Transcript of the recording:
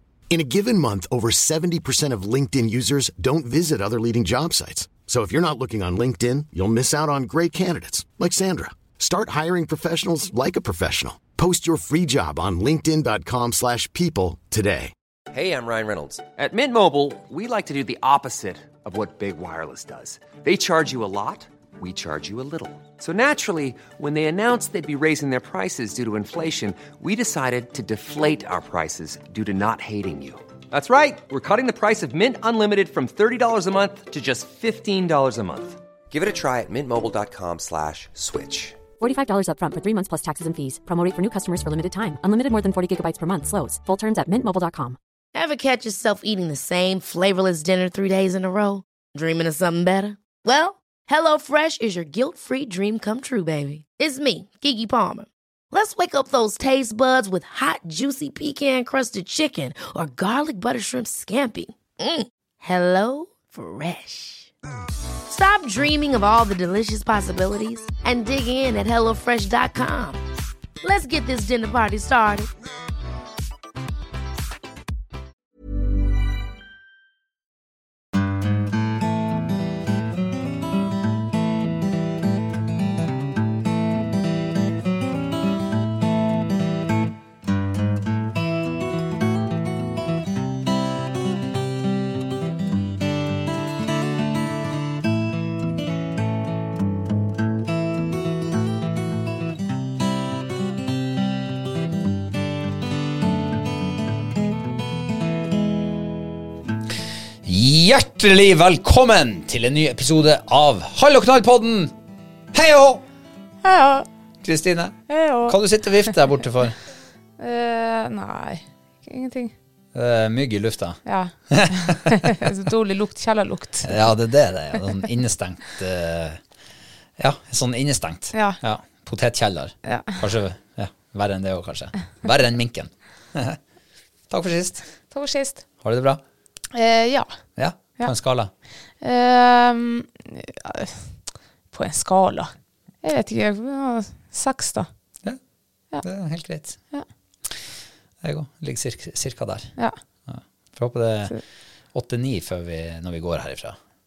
In a given month, over 70% of LinkedIn users don't visit other leading job sites. So if you're not looking on LinkedIn, you'll miss out on great candidates like Sandra. Start hiring professionals like a professional. Post your free job on linkedin.com/people today. Hey, I'm Ryan Reynolds. At Mint Mobile, we like to do the opposite of what Big Wireless does. They charge you a lot, we charge you a little. So naturally, when they announced they'd be raising their prices due to inflation, we decided to deflate our prices due to not hating you. That's right. We're cutting the price of Mint Unlimited from $30 a month to just $15 a month. Give it a try at mintmobile.com slash switch. $45 upfront for three months plus taxes and fees. Promo rate for new customers for limited time. Unlimited more than 40 gigabytes per month. Slows. Full terms at mintmobile.com. Ever catch yourself eating the same flavorless dinner three days in a row? Dreaming of something better? Well, HelloFresh is your guilt-free dream come true, baby. It's me, Kiki Palmer. Let's wake up those taste buds with hot, juicy pecan-crusted chicken or garlic butter shrimp scampi. Mm. Hello Fresh. Stop dreaming of all the delicious possibilities and dig in at HelloFresh.com. Let's get this dinner party started. Hjertelig velkommen til en ny episode av Hallo knallpodden! Hei hå. Kristine, ja. hva du sitter og vifter der borte for? Eh, nei, ingenting. Er mygg i lufta. Ja. Så dårlig lukt, kjellerlukt. Ja, det er det det er. Sånn innestengt uh, Ja, sånn innestengt. Ja. Potetkjeller. Ja. Kanskje ja, verre enn det òg, kanskje. Verre enn minken. Takk for sist. Takk for sist. Har du det bra? Eh, ja. Ja? På Ja. en skala? Eh, på en skala. Jeg vet ikke. ja, Seks, da. Ja. Ja. Det er helt greit. Ja. Jeg òg. Ligger cirka, cirka der. Ja. Får håpe det er åtte-ni når vi går herifra